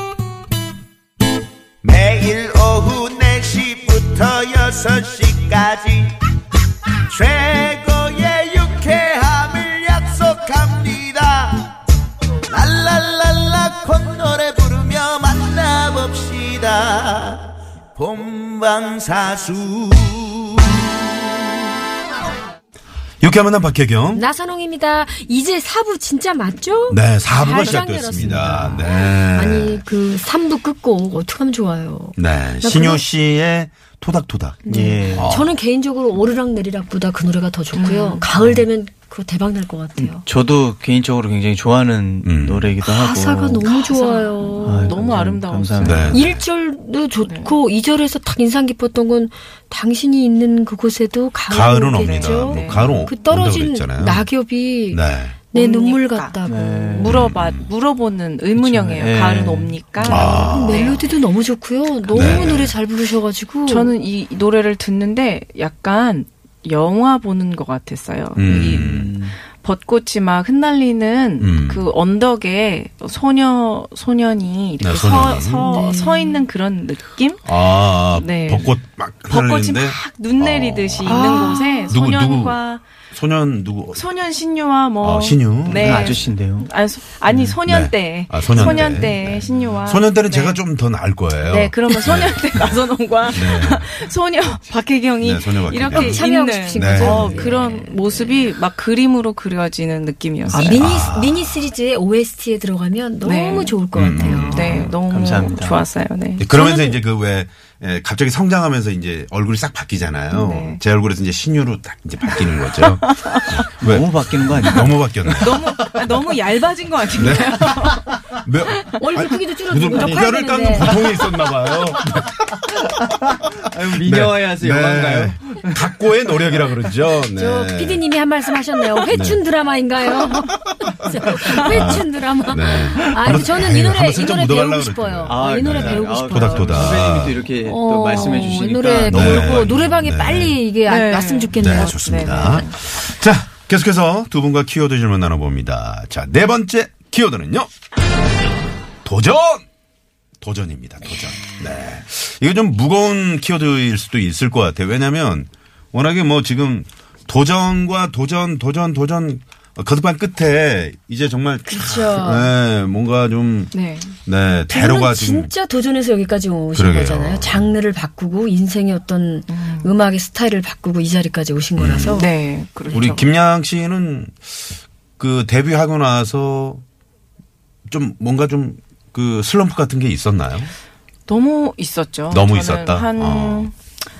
매일 오후 4시부터 6시까지 최고의 유쾌함을 약속합니다 랄랄랄라 콧노래 부르며 만나봅시다 본방사수 유쾌만한 박혜경. 나선홍입니다. 이제 4부 진짜 맞죠? 네, 4부가 잘 시작되었습니다. 시작되었습니다. 네. 아니 그 3부 끝곡 어떡하면 좋아요. 네, 나 신효 그냥- 씨의 토닥토닥. 네. 어. 저는 개인적으로 오르락 내리락보다 그 노래가 더 음. 좋고요. 가을 되면 그거 대박 날 것 같아요. 저도 개인적으로 굉장히 좋아하는 음. 노래이기도 하고. 가사가 너무 좋아요. 아유, 너무 감사합니다. 아름다웠어요. 감사합니다. 네. 1절도 네. 좋고 2절에서 딱 인상 깊었던 건 당신이 있는 그곳에도 가을은, 가을은 옵니다. 오겠죠? 뭐 가을은 오- 그 온다고 떨어진 그랬잖아요. 낙엽이 네. 내 눈물 옵니까? 같다고. 네. 물어봐 물어보는 의문형이에요. 그쵸. 예. 가을은 옵니까? 아. 그 멜로디도 너무 좋고요. 너무 네. 노래 잘 부르셔가지고 저는 이 노래를 듣는데 약간 영화 보는 것 같았어요. 이 음. 네. 벚꽃이 막 흩날리는 음. 그 언덕에 소녀 소년이 이렇게 네, 서, 소년이. 서, 서 있는 그런 느낌? 아, 네. 벚꽃 막 벚꽃이 흩날리는데 막 눈 내리듯이 어. 아. 있는 곳에 누구, 소년과 소년 누구? 소년 신유와 뭐 어, 신유. 네. 아저씨인데요. 아니, 소- 아니 소년 네. 때 아, 소년 때. 네. 신유와 소년 때는 네. 제가 좀 더 나을 거예요. 네, 그러면 소년 때 나선홍과 소녀 박혜경이 네, 소녀 박혜경. 이렇게 참여하고 있는 싶으신 거죠. 어, 네. 그런 모습이 막 그림으로 그려지는 아, 느낌이었어요. 미니 미니 시리즈의 OST에 들어가면 너무 네. 좋을 것 음, 같아요. 네, 너무 감사합니다. 좋았어요. 네. 네, 그러면서 이제 그 왜 갑자기 성장하면서 이제 얼굴이 싹 바뀌잖아요. 네. 제 얼굴에서 이제 신유로 딱 이제 바뀌는 거죠. 네. 왜? 너무 바뀌는 거 아니에요? 너무 바뀌었네. 너무 아, 너무 얇아진 거 아닌가요? 왜? 얼굴 크기도 무슨 줄어들고 모자를 깎는 고통이 있었나 봐요. 아유, 네. 네. 각고의 노력이라 그러죠. 네. 저 피디님이 한 말씀 하셨네요. 회춘 드라마인가요? 회춘 드라마. 네. 아, 한번- 근데 저는 이 에이, 노래 한번 이 슬쩍 노래 묻어가려고 배우고 그랬지. 싶어요. 아, 이 노래 네. 배우고 아유, 싶어요. 도닥도닥. 선배님도 이렇게 어, 또 말씀해 주시니까 이 노래 너무 네. 배우고 노래방에 네. 빨리 이게 네. 왔으면 좋겠네요. 네, 좋습니다. 자, 계속해서 두 분과 키워드 질문 나눠봅니다. 자, 네 번째 키워드는요. 도전! 도전입니다, 도전. 네. 이거 좀 무거운 키워드일 수도 있을 것 같아요. 왜냐면, 워낙에 뭐 지금 도전과 도전, 도전, 도전, 거듭한 끝에 이제 정말. 그쵸. 네, 뭔가 좀. 네. 네, 대로가 대로가 지금. 진짜 도전해서 여기까지 오신 그러게요. 거잖아요. 장르를 바꾸고 인생의 어떤 음. 악의 스타일을 바꾸고 이 자리까지 오신 거라서 네, 그렇죠. 우리 김양 씨는 그 데뷔하고 나서 좀 뭔가 좀 그 슬럼프 같은 게 있었나요? 너무 있었죠. 너무 저는 있었다? 한 어.